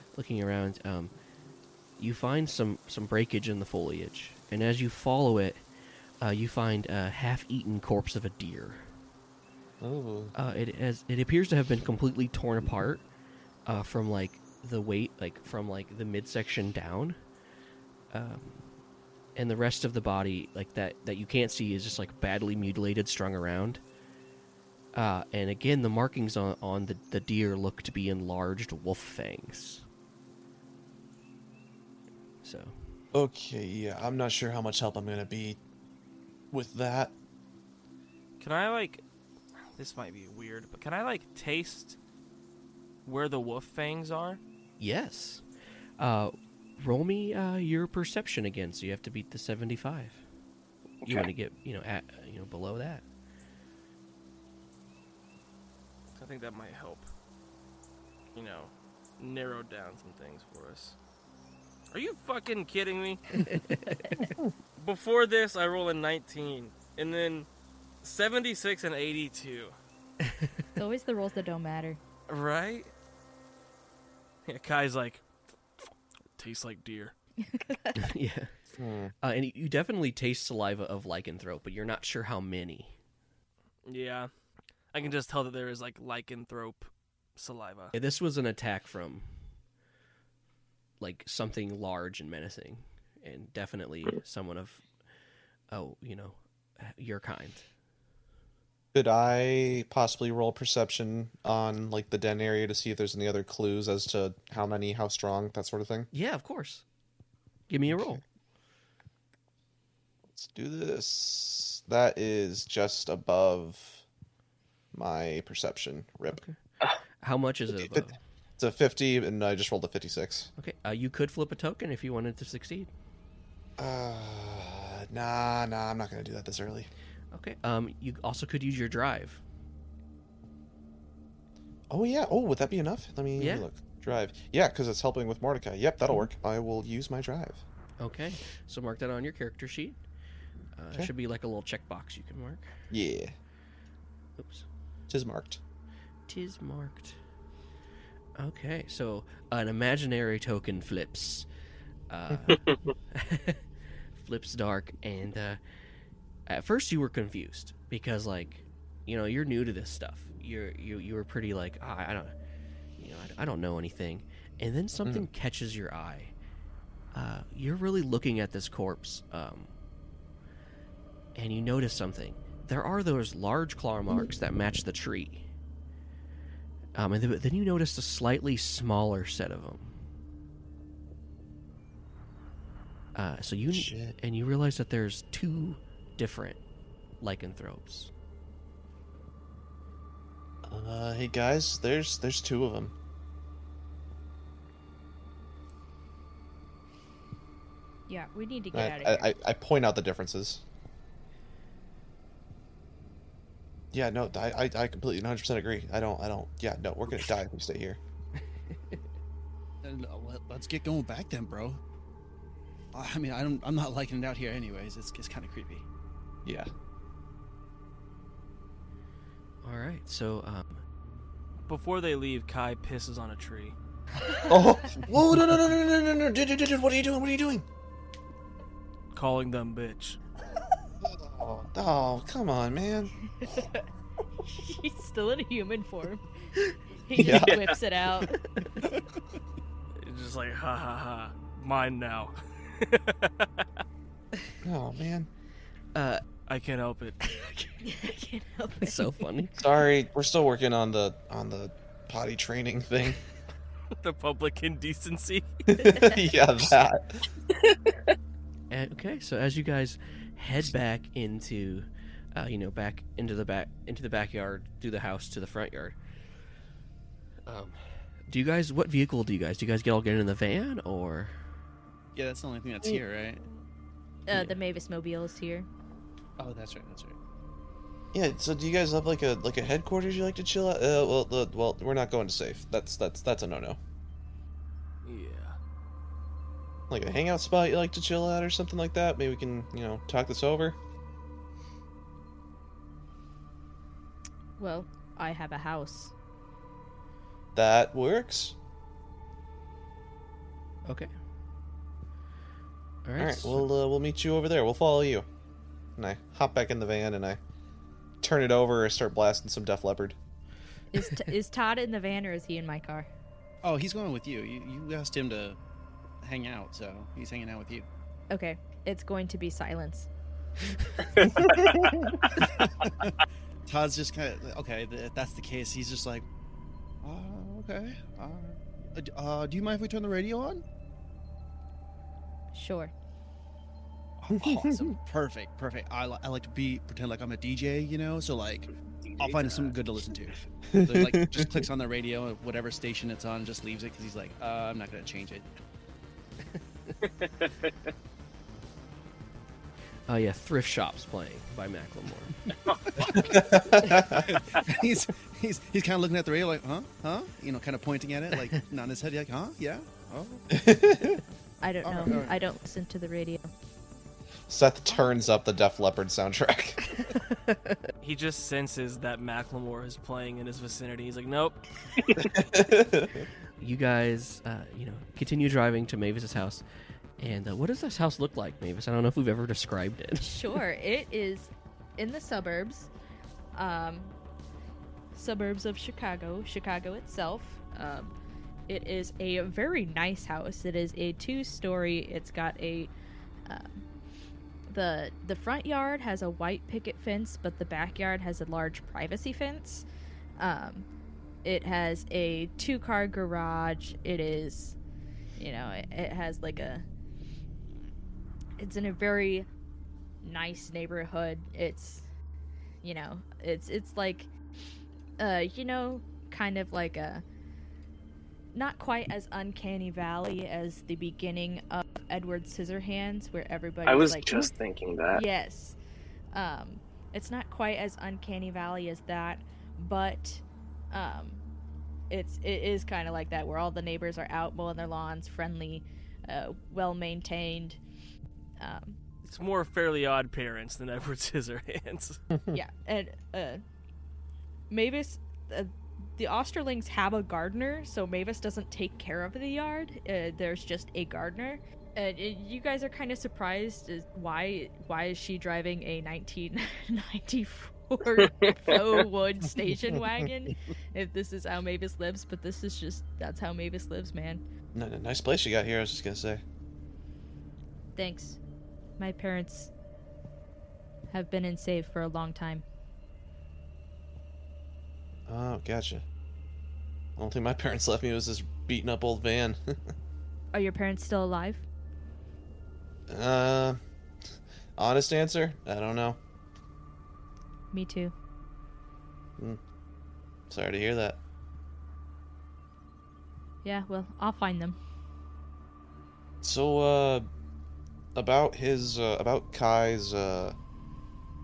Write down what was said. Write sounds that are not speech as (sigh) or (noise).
looking around, um, you find some some breakage in the foliage, and as you follow it, uh, you find a half-eaten corpse of a deer. Oh. Uh, it has it appears to have been completely torn apart uh, from like the weight, like from like the midsection down, um, and the rest of the body, like that that you can't see, is just like badly mutilated, strung around. Uh, and again, the markings on, on the, the deer look to be enlarged wolf fangs. So, Okay, yeah, I'm not sure how much help I'm gonna be with that. Can I like? This might be weird, but can I like taste where the wolf fangs are? Yes. Uh, roll me uh, your perception again, so you have to beat the seventy-five. You Okay. want to get you know at you know below that. (laughs) I think that might help. You know, narrow down some things for us. Are you fucking kidding me? Before this, I roll a 19, and then 76 and 82. It's always the rolls that don't matter. Right? Yeah, Kai's like, tastes like deer. yeah. Uh, and you definitely taste saliva of lycanthrope, but you're not sure how many. Yeah. I can just tell that there is like lycanthrope saliva. Yeah, This was an attack from like something large and menacing, and definitely someone of oh, you know, your kind. Could I possibly roll perception on like the den area to see if there's any other clues as to how many, how strong, that sort of thing? Yeah, of course. Give me a roll. Let's do this. That is just above my perception. Rip. How much is it above? It's a 50, and I just rolled a 56. Okay, uh, you could flip a token if you wanted to succeed. Uh, nah, nah, I'm not gonna do that this early. Okay. Um, you also could use your drive. Oh yeah. Oh, would that be enough? Let me Yeah. look. Drive. Yeah, because it's helping with Mordecai. Yep, Mm-hmm. that'll work. I will use my drive. Okay, so mark that on your character sheet. Uh, it Okay. Should be like a little checkbox you can mark. Yeah. Oops. Tis marked. Tis marked. Okay, so an imaginary token flips, uh, (laughs) flips dark, and uh, at first you were confused because, like, you know, you're new to this stuff. You're you you were pretty like "Ah, I don't, you know, I, I don't know anything. And then something catches your eye. Uh, you're really looking at this corpse, um, and you notice something. There are those large claw marks that match the tree. Um, and th- then you noticed a slightly smaller set of them. Uh, so you Shit. and you realize that there's two different lycanthropes. Uh, hey guys, there's there's two of them. Yeah, we need to I, get out of here. I, I I point out the differences. Yeah, no, I I, I completely 100 percent agree. I don't I don't. Yeah, no, we're gonna die if we stay here. And, uh, let- Let's get going back then, bro. I mean, I don't, I'm not liking it out here, anyways. It's, it's kind of creepy. (laughs) Yeah. All right, so um, (laughs) Before they leave, Kai pisses on a tree. Oh, whoa! No, no, no, no, no, no, no! Dude, dude, dude, dude, what are you doing? What are you doing? Calling them bitch. Oh, oh, come on, man. (laughs) He's still in human (laughs) form. He Yeah. just whips it (laughs) out. (laughs) It's just like, ha ha ha. Mine now. (laughs) Oh man. uh, I can't help it. (laughs) I can't help it. it's so funny. Sorry, we're still working on the on the potty training thing. the public indecency. (laughs) yeah, that. And, okay, so as you guys head back into, uh, you know, back into the back into the backyard, through the house to the front yard. Um, do you guys? What vehicle do you guys? Do you guys get all get in the van or? Yeah, that's the only thing that's here, right? Yeah. Uh, the Mavis Mobile is here. Oh, that's right, that's right. Yeah. So, do you guys have like a like a headquarters you like to chill at? Uh, well, uh, well, we're not going to safe. That's that's that's a no no. Yeah. Like a hangout spot you like to chill at or something like that. Maybe we can you know talk this over. Well, I have a house. That works. Okay. All All right. right. so- We'll uh, we'll meet you over there. We'll follow you. And I hop back in the van and I turn it over. I start blasting some Def Leopard. Is t- is Todd in the van or is he in my car? Oh, he's going with you. You, you asked him to hang out, so he's hanging out with you. Okay, it's going to be silence. Todd's just kind of okay. th- If that's the case, he's just like, uh, okay. Uh, uh, d- uh, do you mind if we turn the radio on? Sure. awesome. perfect. Perfect. I, li- I like to be pretend like I'm a DJ, you know? So like I'll find something good to listen to. So he, like just clicks on the radio and whatever station it's on, just leaves it cuz he's like, uh, I'm not going to change it. Oh yeah, thrift shops playing by Macklemore. (laughs) he's he's he's kind of looking at the radio like, "Huh? Huh?" You know, kind of pointing at it like not in his head like, "Huh? Yeah." Oh. I don't All right, know. all right. I don't listen to the radio. Seth turns up the Def Leppard soundtrack. (laughs) He just senses that Macklemore is playing in his vicinity. He's like, nope. You guys, uh, you know, continue driving to Mavis's house. And uh, what does this house look like, Mavis? I don't know if we've ever described (laughs) it. Sure, it is in the suburbs, um, suburbs of Chicago, Chicago itself. Um, it is a very nice house. It is a two-story. It's got a um, the the front yard has a white picket fence, but the backyard has a large privacy fence. Um, it has a two-car garage. It is, you know, it, it has like a. It's in a very nice neighborhood. It's you know, it's it's like uh you know, kind of like a not quite as uncanny valley as the beginning of Edward Scissorhands where everybody I was like, just thinking that. Yes. Um, it's not quite as uncanny valley as that, but um, it's it is kind of like that where all the neighbors are out mowing their lawns, friendly, uh, well maintained. Um, It's more Fairly Odd Parents than Edward (laughs) Scissorhands. yeah, and uh, Mavis, uh, the Osterlings have a gardener, so Mavis doesn't take care of the yard. Uh, there's just a gardener, and uh, you guys are kind of surprised as why why is she driving a (laughs) 1994 faux wood station wagon if this is how Mavis lives? But this is just that's how Mavis lives, man. N- n- nice place you got here. I was just gonna say. Thanks. My parents have been in save for a long time. Oh, gotcha. The only thing my parents left me was this beaten up old van. (laughs) Are your parents still alive? uh, honest answer, I don't know. Me too. Sorry to hear that. Yeah, well, I'll find them. So, uh, about his, uh, about Kai's, uh,